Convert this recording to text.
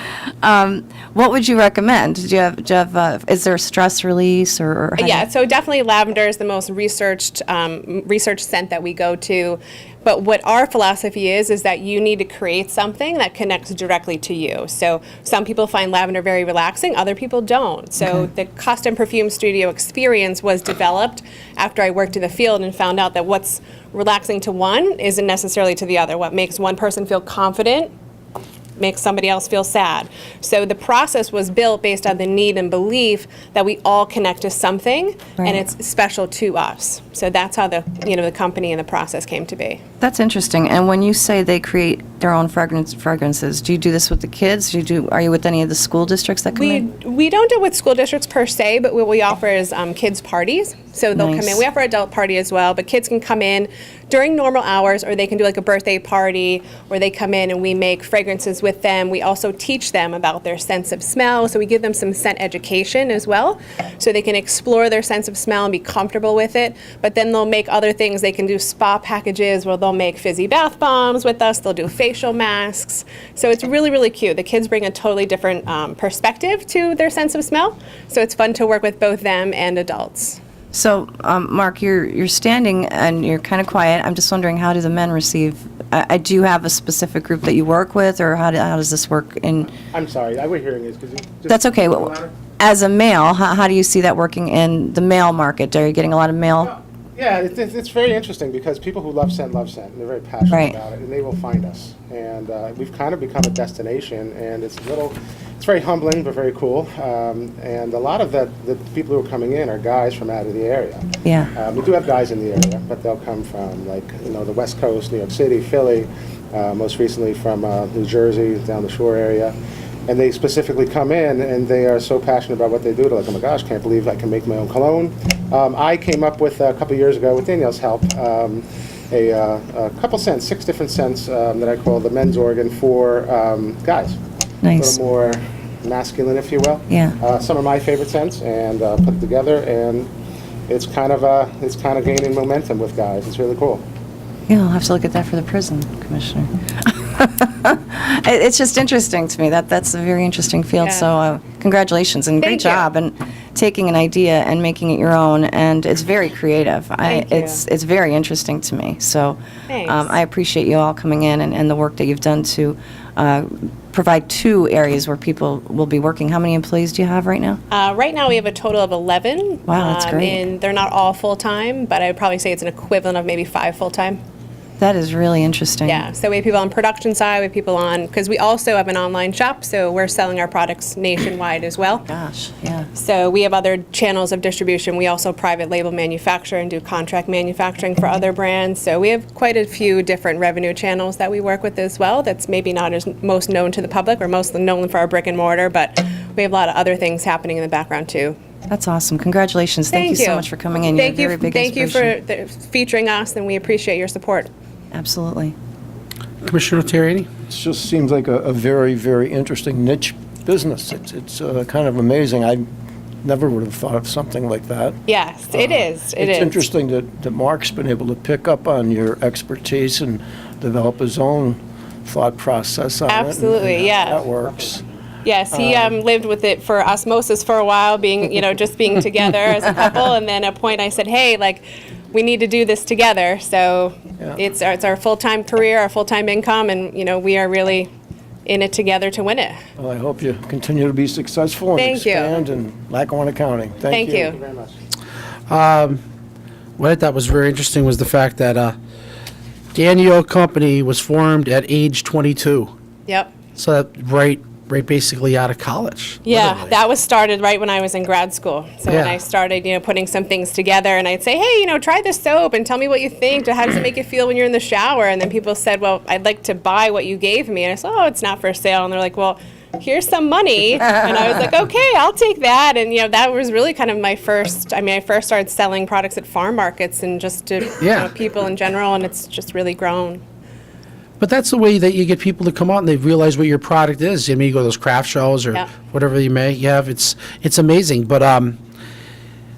What would you recommend? Do you have, do you have, uh, is there stress release or? or how do you- Yeah, so definitely lavender is the most researched um, research scent that we go to. But what our philosophy is is that you need to create something that connects directly to you. So some people find lavender very relaxing, other people don't. So the custom perfume studio experience was developed after I worked in the field and found out that what's relaxing to one isn't necessarily to the other. What makes one person feel confident makes somebody else feel sad. So the process was built based on the need and belief that we all connect to something Right. and it's special to us. So that's how the you know the company and the process came to be. That's interesting. And when you say they create their own fragrance, fragrances, do you do this with the kids? Do you do, are you with any of the school districts that come We in? we don't do it with school districts per se, but what we offer is um, kids parties. So they'll come Nice. in. We offer adult party as well, but kids can come in during normal hours, or they can do like a birthday party, or they come in and we make fragrances with them. We also teach them about their sense of smell, so we give them some scent education as well, so they can explore their sense of smell and be comfortable with it. But then they'll make other things. They can do spa packages where they'll make fizzy bath bombs with us. They'll do facial masks. So it's really really cute. The kids bring a totally different um, perspective to their sense of smell, so it's fun to work with both them and adults. So, um, Mark, you're, you're standing and you're kind of quiet. I'm just wondering, how do the men receive? I, I do you have a specific group that you work with, or how, do, how does this work? In I'm sorry, I was hearing this because it just. that's okay. The Wh- louder? As a male, how, how do you see that working in the male market? Are you getting a lot of male? Yeah, it's, it's, it's very interesting because people who love scent love scent, and they're very passionate Right. about it, and they will find us. And uh, we've kind of become a destination, and it's a little, it's very humbling but very cool. Um, and a lot of the, the people who are coming in are guys from out of the area. Yeah. Um, we do have guys in the area, but they'll come from like you know the West Coast, New York City, Philly, uh, most recently from uh, New Jersey down the shore area. And they specifically come in and they are so passionate about what they do. They're like, oh my gosh, can't believe I can make my own cologne. Um, I came up with uh, a couple years ago with Danielle's help. Um, a, uh, a couple scents, six different scents um, that I call the men's organ for um, guys. Nice. A little more masculine, if you will. Yeah. Uh, some of my favorite scents and uh, put together, and it's kind of uh, it's kind of gaining momentum with guys. It's really cool. Yeah, I'll have to look at that for the prison commissioner. It- It's just interesting to me. That, that's a very interesting field. Yeah. So uh, congratulations and great Thank you. job and taking an idea and making it your own. And it's very creative. Thank I, it's, it's very interesting to me. So Thanks. um, I appreciate you all coming in and, and the work that you've done to uh, provide two areas where people will be working. How many employees do you have right now? Uh, right now, we have a total of 11. Wow, that's great. And they're not all full time, but I would probably say it's an equivalent of maybe five full time. That is really interesting. Yeah. So we have people on production side, we have people on because we also have an online shop, so we're selling our products nationwide as well. Gosh, yeah. So we have other channels of distribution. We also private label manufacture and do contract manufacturing for other brands. So we have quite a few different revenue channels that we work with as well. That's maybe not as most known to the public. We're mostly known for our brick and mortar, but we have a lot of other things happening in the background too. That's awesome. Congratulations. Thank, you so much for coming in. You're Thank a you, very big thank you for inspiration. the, featuring us, and we appreciate your support. Absolutely. Commissioner Terriani? It just seems like a, a very, very interesting niche business. It's, it's uh, kind of amazing. I never would have thought of something like that. Yes, Oh, it is. It is. it's interesting that, that Mark's been able to pick up on your expertise and develop his own thought process on Absolutely, it. and- and how yeah. That works. Yes, he um, lived with it for osmosis for a while, being you know just being together as a couple, and then at a point I said, hey, like we need to do this together. So Yeah. it's our, it's our full time career, our full time income, and you know we are really in it together to win it. Well, I hope you continue to be successful and Thank you. expand in Lackawanna County. Thank, you. Thank you very much. What I thought was very interesting was the fact that uh, Daniel Company was formed at age 22. Yep. So that right, right basically out of college. Yeah, literally. that was started right when I was in grad school. So when Yeah. I started, you know, putting some things together, and I'd say, hey, you know, try this soap and tell me what you think. How does it make you feel when you're in the shower? And then people said, well, I'd like to buy what you gave me. And I said, oh, it's not for sale. And they're like, well, here's some money. and I was like, okay, I'll take that. And you know, that was really kind of my first. I mean, I first started selling products at farm markets and just to you Yeah. know, people in general, and it's just really grown. But that's the way that you get people to come out and they realize what your product is. I mean, you go to those craft shows or Yeah. whatever you may you have. It's it's amazing. But um,